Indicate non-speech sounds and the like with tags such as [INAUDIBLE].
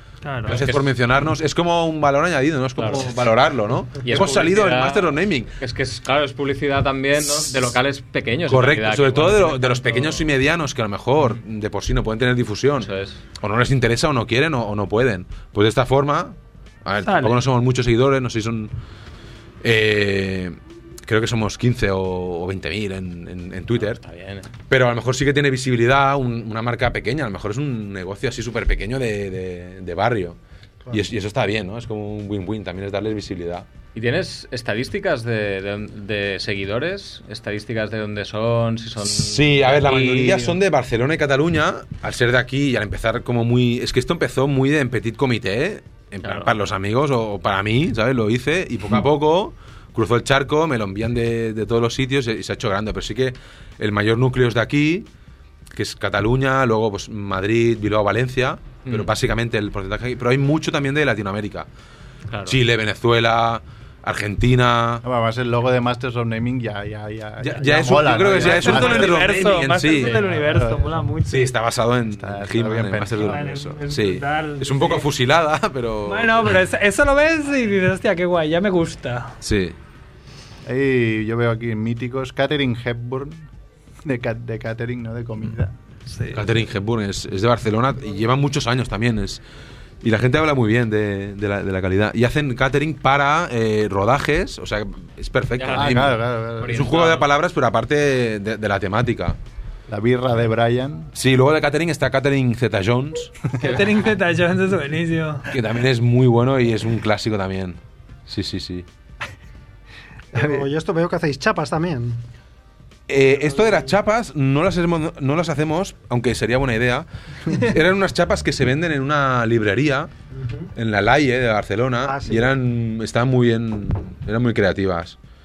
Claro. gracias por mencionarnos, es como un valor añadido, no es como Claro. valorarlo, ¿no? Y es hemos salido del publicidad. Master of Naming. Es que, es, claro, es publicidad también ¿no? de locales pequeños. en Correcto, realidad, sobre que, todo bueno, de, lo- tienen de los tanto- pequeños y medianos que a lo mejor de por sí no pueden tener difusión. Eso es. O no les interesa o no quieren o, o no pueden. Pues de esta forma, a ver, Sale. tampoco no somos muchos seguidores, no sé si son... eh, creo que somos 15 o, 20 mil en, en- en Twitter. Está bien. eh. Pero a lo mejor sí que tiene visibilidad un- una marca pequeña, a lo mejor es un negocio así súper pequeño de, de- de barrio. Y, es- y eso está bien, ¿no? Es como un win-win, también es darles visibilidad. ¿Y tienes estadísticas de, de- de seguidores? ¿Estadísticas de dónde son? Si son Sí, a ver, la aquí, mayoría son de Barcelona y Cataluña, al ser de aquí y al empezar como muy... Es que esto empezó muy de en petit comité, ¿eh? en plan Claro. Mm. para los amigos o, o para mí, ¿sabes? Lo hice y poco a poco cruzó el charco, me lo envían de, de todos los sitios y se ha hecho grande. Pero sí que el mayor núcleo es de aquí, que es Cataluña, luego pues Madrid, Bilbao, Valencia, pero Mm. básicamente el porcentaje... aquí- Pero hay mucho también de Latinoamérica. Claro. Chile, Venezuela, Argentina... No, Además, el logo de Masters of Naming ya, ya, ya, Ya- ya es un- yo creo que ya es un mola. todo Ah, el universo, Romney en más sí. del universo, Claro. mola mucho. Sí, está basado en Está- está He-Man, bien en Masters pensado. del Universo. Es Sí. brutal, Es un poco sí. fusilada, [LAUGHS] pero. Bueno, pero es- eso lo ves y dices, hostia, qué guay, ya me gusta. Sí. Ey, yo veo aquí míticos. Catering Hepburn. De, ca- de catering, no de comida. Mm. Catherine Hepburn es, es de Barcelona y lleva muchos años también. Es, y la gente habla muy bien de, de la, de la calidad. Y hacen catering para eh, rodajes, o sea, es perfecto. Ya, Ah, Sí. claro, claro, Es claro. un juego de palabras, pero aparte de, de la temática. La birra de Brian. Sí, luego de catering está Catherine Zeta Jones, Catering Zeta Jones es buenísimo. que también es muy bueno y es un clásico también. Sí, sí, sí. Pero yo esto veo que hacéis chapas también. Eh, esto de las chapas no las, hemos- no las hacemos, aunque sería buena idea. Eran unas chapas que se venden en una librería en la Laie de Barcelona Ah, sí. y eran estaban muy bien, eran muy creativas.